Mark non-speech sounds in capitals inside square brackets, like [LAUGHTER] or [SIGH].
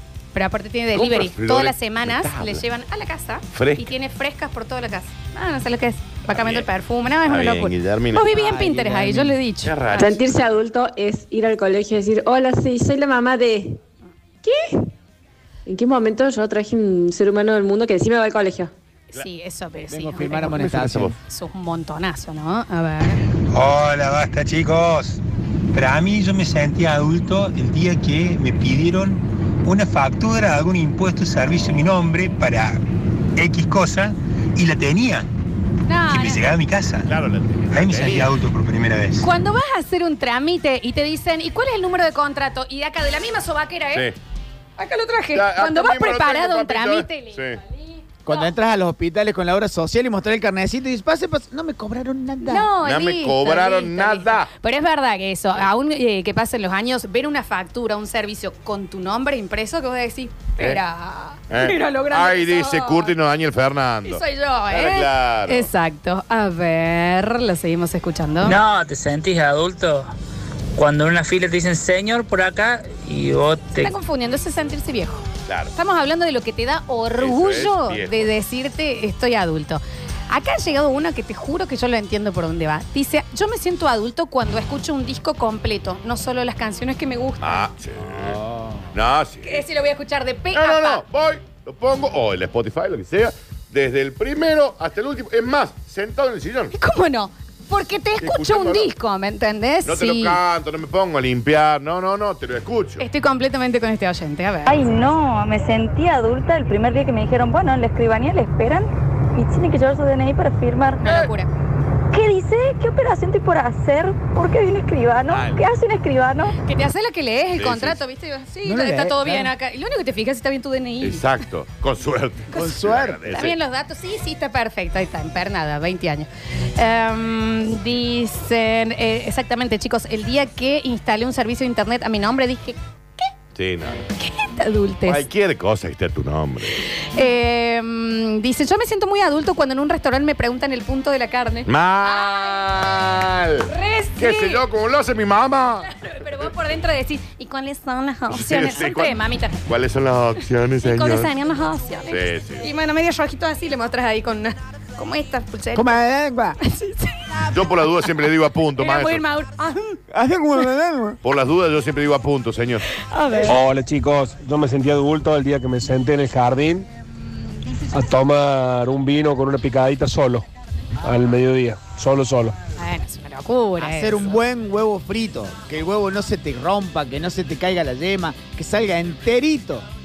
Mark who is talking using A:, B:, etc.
A: Pero aparte tiene
B: Compra
A: delivery.
B: flores
A: Todas las
B: de
A: semanas
B: tabla.
A: le llevan a la casa
B: Fresca.
A: y tiene frescas por toda la casa. Ah, no sé lo que es. Va cambiando el perfume. No, es
B: Está
A: una
B: bien,
A: locura.
B: Guillermina.
A: Vos vivís en
C: Ay,
A: Pinterest ahí, yo lo he dicho.
B: Es raro.
D: Sentirse adulto es ir al colegio y decir, hola, sí, soy la mamá de... ¿Qué? ¿En qué momento yo traje un ser humano del mundo que encima va al colegio?
A: Sí, eso, pero sí.
C: Vengo a
A: no,
C: firmar
A: vengo-
C: amonestación.
A: Eso es un montonazo, ¿no? A ver.
E: Hola, basta chicos. Para mí yo me sentí adulto el día que me pidieron una factura de algún impuesto, servicio, en mi nombre para X cosa y la tenía
A: No,
E: y me
A: no.
E: llegaba a mi casa.
B: Claro, la
E: Ahí me sentí adulto por primera vez.
A: Cuando vas a hacer un trámite y te dicen, ¿y cuál es el número de contrato? Y de acá, de la misma sobaquera, ¿eh?
B: Sí.
A: Acá lo traje.
B: Ya, acá
A: Cuando vas
B: mismo lo tengo,
A: preparado un
B: papito,
A: trámite,
B: eh.
A: listo,
B: Sí.
A: listo.
C: Cuando entras a los hospitales con la obra social y mostrar el carnecito y dices, pase, pase. No me cobraron nada.
A: No,
B: No me
A: listo,
B: cobraron nada.
A: Pero es verdad que eso, aún eh, que pasen los años, ver una factura, un servicio con tu nombre impreso, que vos decís, espera,
B: Eh.
A: [LAUGHS] mira lo grande
B: Ahí
A: que
B: dice
A: soy.
B: Curtino Daniel
A: Y
B: Fernando.
A: soy yo,
B: Claro,
A: ¿eh?
B: claro.
A: Exacto. A ver, lo seguimos escuchando.
F: No, te sentís adulto. Cuando en una fila te dicen señor por acá y vos
A: Se
F: te
A: Está confundiendo ese sentirse viejo.
B: Claro.
A: Estamos hablando de lo que te da orgullo
B: Eso es viejo.
A: de decirte estoy adulto. Acá ha llegado una que te juro que yo lo entiendo por dónde va. Dice, yo me siento adulto cuando escucho un disco completo, no solo las canciones que me gustan.
B: Ah, sí. No, sí.
A: Que si lo voy a escuchar de pe
B: No,
A: a
B: no,
A: pa.
B: no. Voy, lo pongo, o el Spotify, lo que sea, desde el primero hasta el último. Es más, sentado en el sillón.
A: ¿Cómo no? Porque te escucho un
B: Escuchándolo.
A: disco, ¿me entendés?
B: No te lo canto, no me pongo a limpiar. No, no, no, te lo escucho.
A: Estoy completamente con este oyente, a ver.
G: Ay, no, me sentí adulta el primer día que me dijeron, bueno, en la escribanía le esperan y tiene que llevar su DNI para firmar.
A: Una locura.
G: ¿Qué dice? ¿Qué operación estoy por hacer? ¿Por qué hay un escribano? ¿Qué hace un escribano?
A: Que te hace lo que lees el
B: Sí,
A: contrato, ¿viste? Y vos, Sí,
C: No lo
A: está
C: lees,
A: todo
C: claro.
A: bien acá. Y lo único que te fijas es si está bien tu DNI.
B: Exacto, con suerte.
C: Con suerte.
A: ¿Está bien los datos? Sí, sí, está perfecto. Ahí está, empernada, 20 años. Em, dicen, eh, exactamente, chicos, el día que instalé un servicio de internet a mi nombre, dije,
B: Sí, no.
A: ¿qué adultez?
B: Cualquier cosa que esté a tu nombre.
A: Em, dice, yo me siento muy adulto cuando en un restaurante me preguntan el punto de la carne.
B: ¡Mal!
A: Re sí.
B: ¿Qué sé yo? ¿Cómo lo hace mi mamá?
A: Pero vos por dentro decís, ¿y cuáles son las opciones?
B: Sí, sí,
A: son
B: ¿cuál-
A: tres, mamita.
B: ¿Cuáles son las opciones,
A: ¿Y
B: señor?
A: cuáles serían las opciones?
B: Sí, sí.
A: Y bueno, medio rojito así le mostras ahí con una... Como esta pulsera. [LAUGHS]
C: Como de agua.
B: Yo por la duda siempre le digo a punto,
A: Era muy
B: maestro.
A: Mauro. Ah,
C: Hace como de agua.
B: Por las dudas yo siempre digo a punto, señor.
A: A ver.
H: Hola chicos, yo me sentí adulto el día que me senté en el jardín a tomar un vino con una picadita solo, al mediodía, solo, solo.
A: Bueno, es una locura.
C: Hacer
A: eso.
C: un buen huevo frito. Que el huevo no se te rompa, que no se te caiga la yema, que salga enterito.